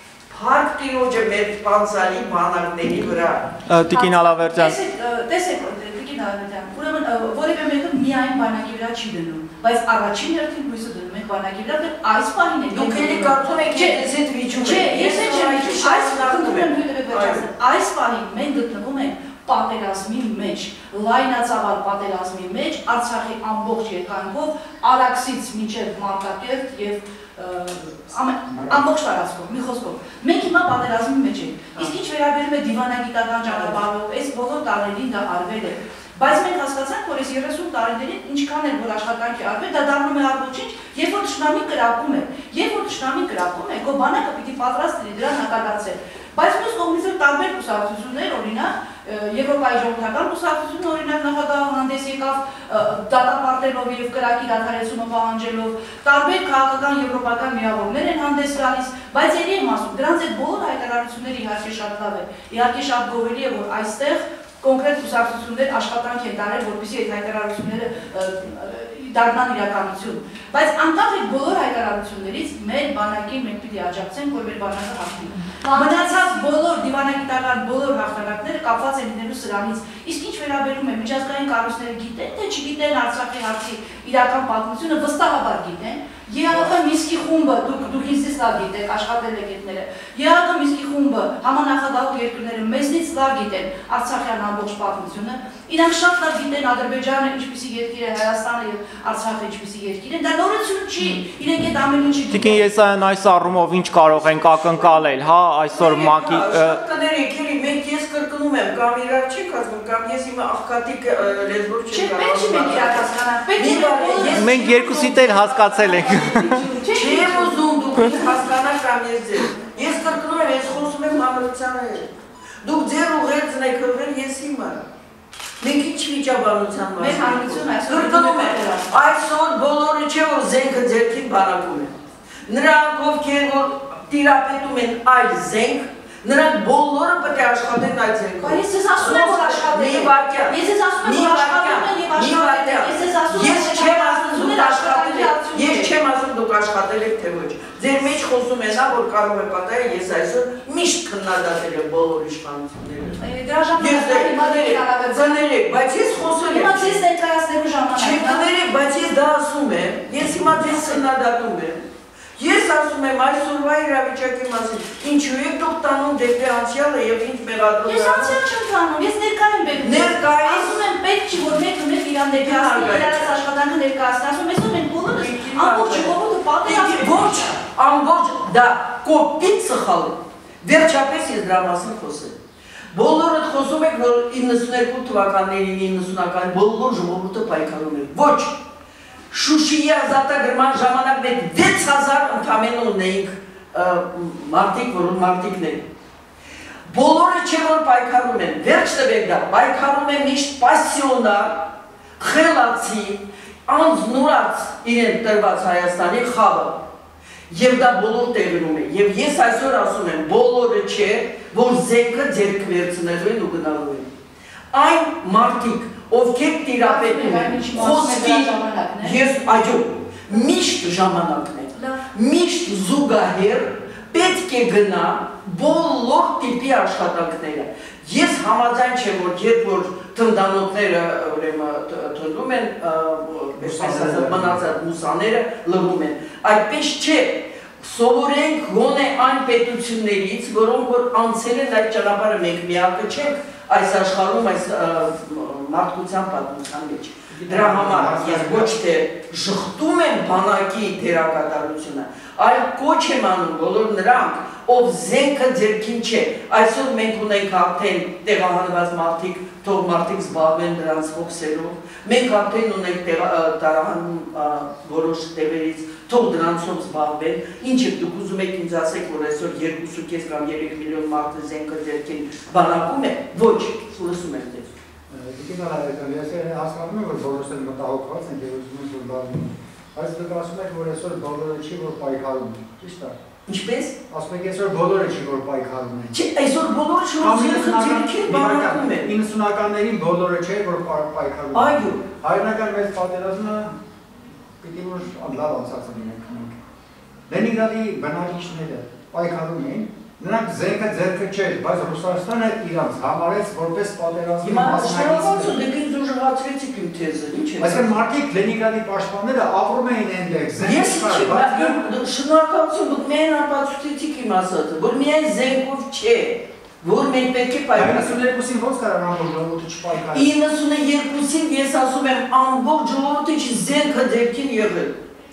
փառք տիրոջը մեր սպանսալի բանակների վրա։ Տիկին Ալավերդյան, Տեսեք, Տիկին Ալավերդյան, ուրեմն որևէ մեկը միայն բանակի վրա չի դնում, բայց առաջին հերթին հույսը դնում ենք բանակի վրա, դեռ այս պահին է։ Դուք էլի կարծում եք, ես այդ վիճում Չէ, ես էլ չեմ այս այս խնդրում եմ եմ։ վերջացնել։ Այս պահին մենք գտնվում ենք պատերազմի մեջ, լայնածավալ պատերազմի մեջ, Արցախի ամբողջ երկայնքով, Արաքսից մինչև Մարտակերտ եւ ամբողջ տարածքով, մի խոսքով։ Մենք հիմա պատերազմի մեջ ենք։ Իսկ ինչ վերաբերում է դիվանագիտական ճանապարհով, այս բոլոր տարերին դա արվել է։ Բայց մենք հասկացանք, որ այս 30 տարիներին ինչքան էլ որ աշխատանքի արվել, դա դառնում է առողջինչ, երբ որ ճշնամին կրակում է, երբ որ ճշնամին կրակում է, քո բանակը պիտի պատրաստ լինի դրան հակադարձել։ Բայց մյուս կողմից էլ տարբեր կուսակցություններ, օրինակ, Եվրոպայի ժողովրդական կուսակցությունը օրինակ նախագահ հանդես եկավ դատապարտելով եւ կրակի դադարեցումը պահանջելով, տարբեր քաղաքական եվրոպական միավորներ են հանդես գալիս, բայց ելի եմ ասում, դրանց այդ բոլոր հայտարարությունները իհարկե շատ լավ է։ Իհարկե շատ գովելի է, որ այստեղ կոնկրետ կուսակցություններ աշխատանք են տարել, որպեսզի այդ հայտարարությունները դառնան իրականություն։ Բայց անկախ այդ բոլոր հայտարարություններից մեր բանակին մենք պիտի աջակցենք, որ մեր բանակը հաղթի։ Մնացած բոլոր դիվանագիտական բոլոր հաղթանակները կապված են լինելու սրանից։ Իսկ ինչ վերաբերում է միջազգային կառույցները գիտեն, թե չգիտեն Արցախի հարցի իրական պատմությունը, վստահաբար գիտեն, ԵԱՀԿ Միսկի խումբը, դուք դուք ինձ լավ գիտեք, աշխատել եք այդները։ ԵԱՀԿ Միսկի խումբը, համանախագահող երկրները մեզնից լավ գիտեն Արցախյան ամբողջ պատմությունը։ Իրանք շատ լավ գիտեն Ադրբեջանը ինչպիսի երկիր է, Հայաստանը եւ Արցախը ինչպիսի երկիր են։ Դա նորություն չի։ Իրենք այդ ամեն ինչը Տիկին Եսայան այս առումով ինչ կարող ենք ակնկալել, հա, այսօր ՄԱԿ-ի Կներեք, էլի կրկնում եմ, կամ իրար չեք ասում, կամ ես իմ աղքատիկ լեզվով չի է բոլորը Մենք երկուսիդ էլ հասկացել ենք։ Չեմ ուզում դուք հասկանաք կամ ես ձեր։ Ես կրկնում եմ, ես խոսում եմ հանրությանը հետ։ Դուք ձեր ուղերձն եք հրվել, ես հիմա։ Մենք ինչ վիճաբանության Մեր հանրությունը այսօր կրկնում եմ, այսօր բոլորը չէ որ զենքը ձերքին բանակում են։ Նրանք ովքեր որ տիրապետում են այլ զենք, նրանք բոլորը պետք է աշխատեն այդ Բայց ես ձեզ ասում եմ, որ աշխատել Մի եք։ վարքյան։ Ես ձեզ ասում եմ, որ աշխատել եք, ես ես չեմ ասում դուք աշխատել եք, թե ոչ։ Ձեր մեջ աշխատել եք, ես ասում եմ, աշխատել եք, խոսում են, հա, որ կարող է պատահել, ես այսօր միշտ քննադատել եմ բոլոր իշխանությունները։ Ես ժամանակ հիմա դե ձներեք, բայց ես խոսել Հիմա եմ։ ձեզ ներկայացնելու ժամանակ։ Չէ, կներեք, բայց ես դա ասում եմ, ես հիմա ձեզ քննադատում եմ։ Ես ասում եմ այսօրվա իրավիճակի մասին, ինչու եք դուք տանում դեպի անցյալը եւ ինչ մեղադրում Ես անցյալ չեմ տանում, ես ներկա եմ բերում։ Ներկայիս- ասում եմ պետք չի որ մեկ ունեք իրան ներկայացնել, Հարգարի։ իրարած աշխատանքը ներկայացնել։ Ասում եմ, այսօր մենք բոլորս ամբողջ ժողովուրդը պատերազմ Ոչ, ամբողջ դա կոպիտ սխալ է։ Վերջապես ես դրա մասին խոսել։ Բոլորը խոսում եք, որ 92 թվականներին, 90-ականներին բոլոր ժողովուրդը պայքարում էր։ Ոչ։ Շուշիի ազատագրման ժամանակ մենք 6000 ընդամենը ունեինք ը, մարդիկ, որոնք մարդիկներ։ Բոլորը չէ որ պայքարում են։ Վերջ տվեք դա, պայքարում են միշտ պասիոնար, խելացի, անձնուրաց իրեն տրված Հայաստանի խավը։ Եվ դա բոլոր տեղում է։ Եվ ես այսօր ասում եմ, բոլորը չէ, որ զենքը ձերք վերցնելու են ու գնալու են։ Այն մարդիկ, ովքեր տիրապետում են, խոսքի, ես այո, միշտ ժամանակն է։ Միշտ զուգահեռ պետք է գնա բոլոր տիպի աշխատանքները։ Ես համաձայն չեմ, որ երբ որ թնդանոթները ուրեմն թնդում են, այսպես մնացած մուսաները լվում են։ Այդպես չէ։ Սովորենք գոնե այն պետություններից, որոնք որ անցել են այդ ճանապարհը, մենք միակը չենք այս աշխարհում այս մարդկության պատմության մեջ։ Դրա համար ես ոչ թե շղթում եմ բանակի դերակատարությունը, այլ կոչ եմ անում բոլոր նրանք, ով զենքը ձերքին չէ։ Այսօր մենք ունենք արդեն տեղահանված մարդիկ, թող մարդիկ զբաղվեն դրանց հոգսերով։ Մենք արդեն ունենք տարահանում որոշ տեղերից, թող դրանցով զբաղվեն։ Ինչ եք դուք ուզում եք ինձ ասեք, որ այսօր 2.5 կամ 3 միլիոն մարդ զենքը ձերքին բանակում է։ Ոչ, լսում եմ ձեզ։ Դուք նայեք, ես հասկանում եմ, որ բոլորս են մտահոգված են եւ ուզում են որ բաղում։ Բայց դուք ասում եք, որ այսօր բոլորը չի որ պայքարում Ճիշտ է։ Ինչպես։ Ասում եք այսօր բոլորը չի որ պայքարում են։ Չէ, այսօր բոլորը շնորհիվ ձերքին բանակում են։ 90-ականներին բոլորը չէ որ պա- պայքարում Այո, Հայրենական մեծ պատերազմը պիտի որ լավ անցած լինենք մենք։ Լենինգրադի բնակիչները պայքարում էին, նրանք զենքը ձեռքը չէր, բայց Ռուսաստանը իրանց համարեց որպես պատերազմի հիմա մասնակիցներ։ դուք ինձ ուժղացրեցիք իմ թեզը, ինչ է։ Այսինքն մարդիկ Լենինգրադի պաշտպանները ապրում էին այնտեղ, Ես բայց բայց շնորհակալություն, դուք միայն ապացուցեցիք իմ ասածը, որ միայն զենքով չէ, որ մենք պետք է պայքարենք։ 92-ին ոնց ամբողջ ժողովուրդը չպայքարի։ 92-ին ես ասում եմ ամբողջ ժողովուրդը չի զենքը ձերքին եղել։